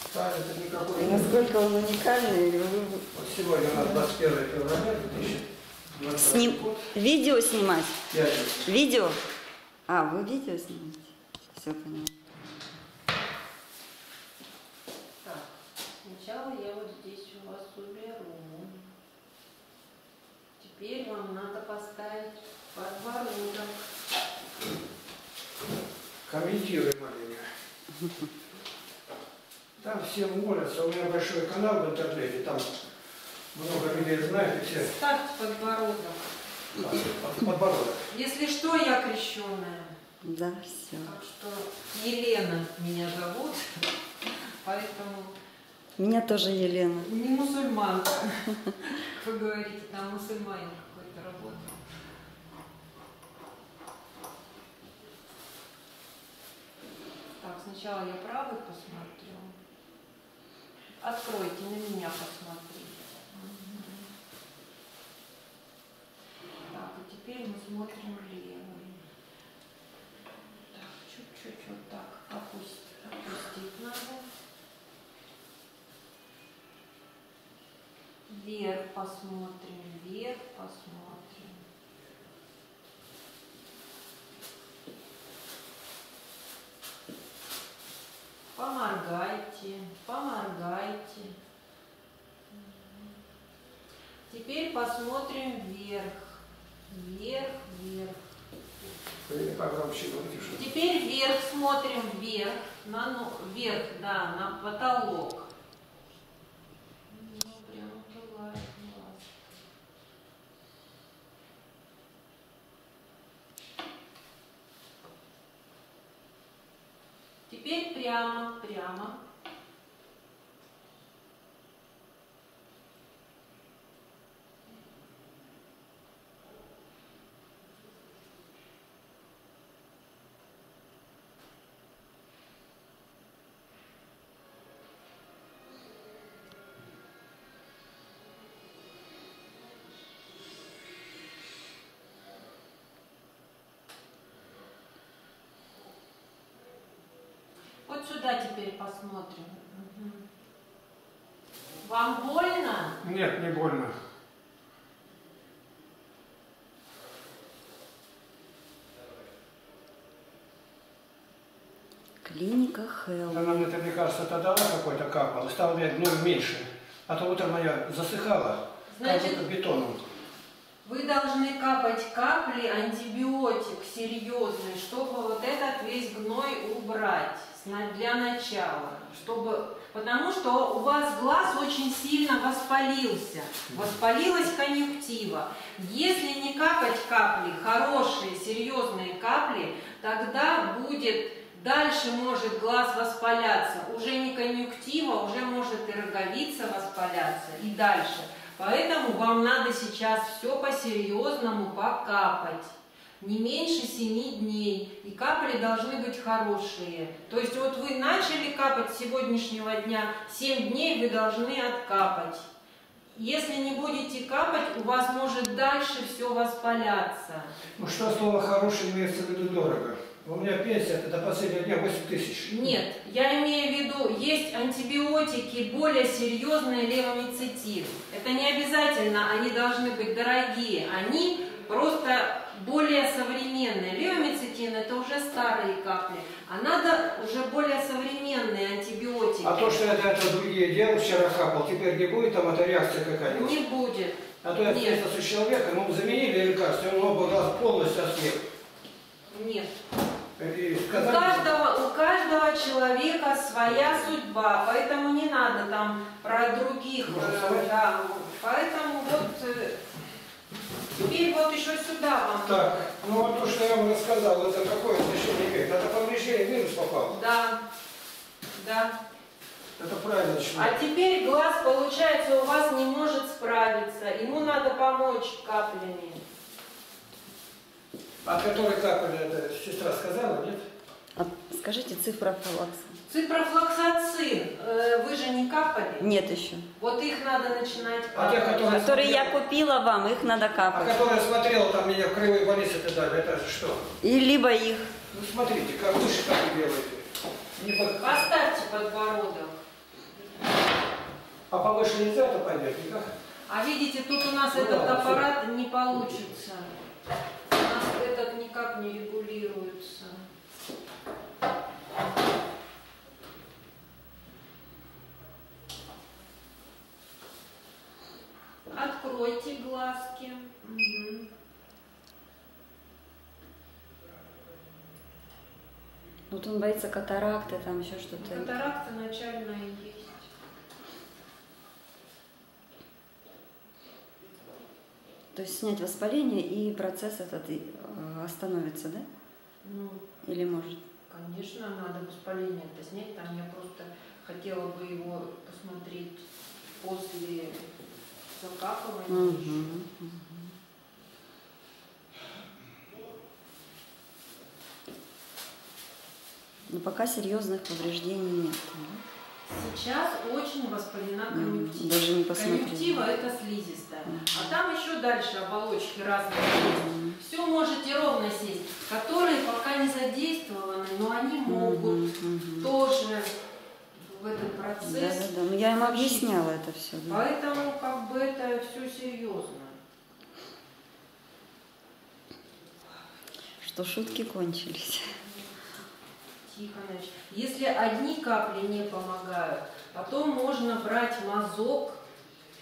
Да, это никакой и насколько он уникальный. Вот сегодня у нас 21 февраля 2020 Сним... год. Видео снимать? Пятница. Видео? А, вы видео снимаете? Все поняла. Так, сначала я вот здесь у вас уберу. Теперь вам надо поставить подбородок. Комментируй маленько. Там все молятся. У меня большой канал в интернете. Там много людей знают. И все Ставьте подбородок. а, под- подбородок. Если что, я крещеная. Да, все. Так что Елена меня зовут. Поэтому Меня тоже Елена. не мусульманка. Как вы говорите, там мусульманин какой-то работал. Так, сначала я правый посмотрю. Откройте, на меня посмотрите. Так, и теперь мы смотрим левый. Так, чуть-чуть вот так опустить, опустить надо. Вверх посмотрим, вверх посмотрим. Теперь посмотрим вверх. Вверх, вверх. Теперь вверх смотрим вверх, на но- вверх, да, на потолок. Ну, прям глаз. Теперь прямо, прямо. Сюда теперь посмотрим. Мгм. Вам больно? Нет, не больно. Клиника Хелл. Она мне, это, мне кажется, тогда какой-то капал, стал я ну, меньше. А то утром моя засыхала, Значит- как бетоном. Вы должны капать капли антибиотик серьезный, чтобы вот этот весь гной убрать для начала, чтобы, потому что у вас глаз очень сильно воспалился, воспалилась конъюнктива. Если не капать капли, хорошие, серьезные капли, тогда будет Дальше может глаз воспаляться, уже не конъюнктива, уже может и роговица воспаляться и дальше. Поэтому вам надо сейчас все по-серьезному покапать. Не меньше 7 дней. И капли должны быть хорошие. То есть вот вы начали капать с сегодняшнего дня, 7 дней вы должны откапать. Если не будете капать, у вас может дальше все воспаляться. Ну что слово хорошее имеется в виду дорого? У меня пенсия это до последнего дня 8 тысяч. Нет, я имею в виду, есть антибиотики более серьезные левомицетин. Это не обязательно, они должны быть дорогие, они просто более современные. Левомицетин это уже старые капли, а надо уже более современные антибиотики. А то, что это, это другие делал, вчера капал, теперь не будет там эта реакция какая-нибудь? Не будет. А то я встретился с человеком, ему заменили лекарство, он оба глаз полностью ослеп. Нет. И У сказали, каждого, у каждого человека своя судьба, поэтому не надо там про других. Э, да, поэтому вот э, теперь вот еще сюда вам. Так, ну вот то, что я вам рассказал, это какое значение имеет? Это повреждение, минус попал. Да, да. Это правильно А человек. теперь глаз, получается, у вас не может справиться. Ему надо помочь каплями. А который капали, это сестра сказала, нет? А скажите цифра фалакса. Ципрофлоксацин, э, вы же не капали? Нет еще. Вот их надо начинать А те, капать. которые- Которые я купила вам, их надо А капать. который смотрел, там меня в краевой больнице ты дали, это что? И либо их. Ну смотрите, как лучше так и делаете. Не под- Поставьте подбородок. А повыше нельзя это поднять никак? А видите, тут у нас Ну этот всё. аппарат не получится. У нас этот никак не регулируется. Откройте глазки. Мгм. Вот он боится катаракты, там еще что-то. Катаракта начальная есть. То есть снять воспаление и процесс этот э, остановится, да? Ну, Или может? конечно, надо воспаление это снять. Там я просто хотела бы его посмотреть после закапывания. мгм. Но пока серьезных повреждений нет. да? Сейчас очень воспалена конъюнктива. Даже не посмотрела. Конъюнктива это слизистая. А там еще дальше оболочки разные. Все можете ровно сесть, которые пока не задействованы, но они могут мгм. тоже в этот Да, процесс. да, да. Ну, Я им объясняла это все. Да. Поэтому как бы это все серьезно. Что шутки кончились. Тихоныч. Если одни капли не помогают, потом можно брать мазок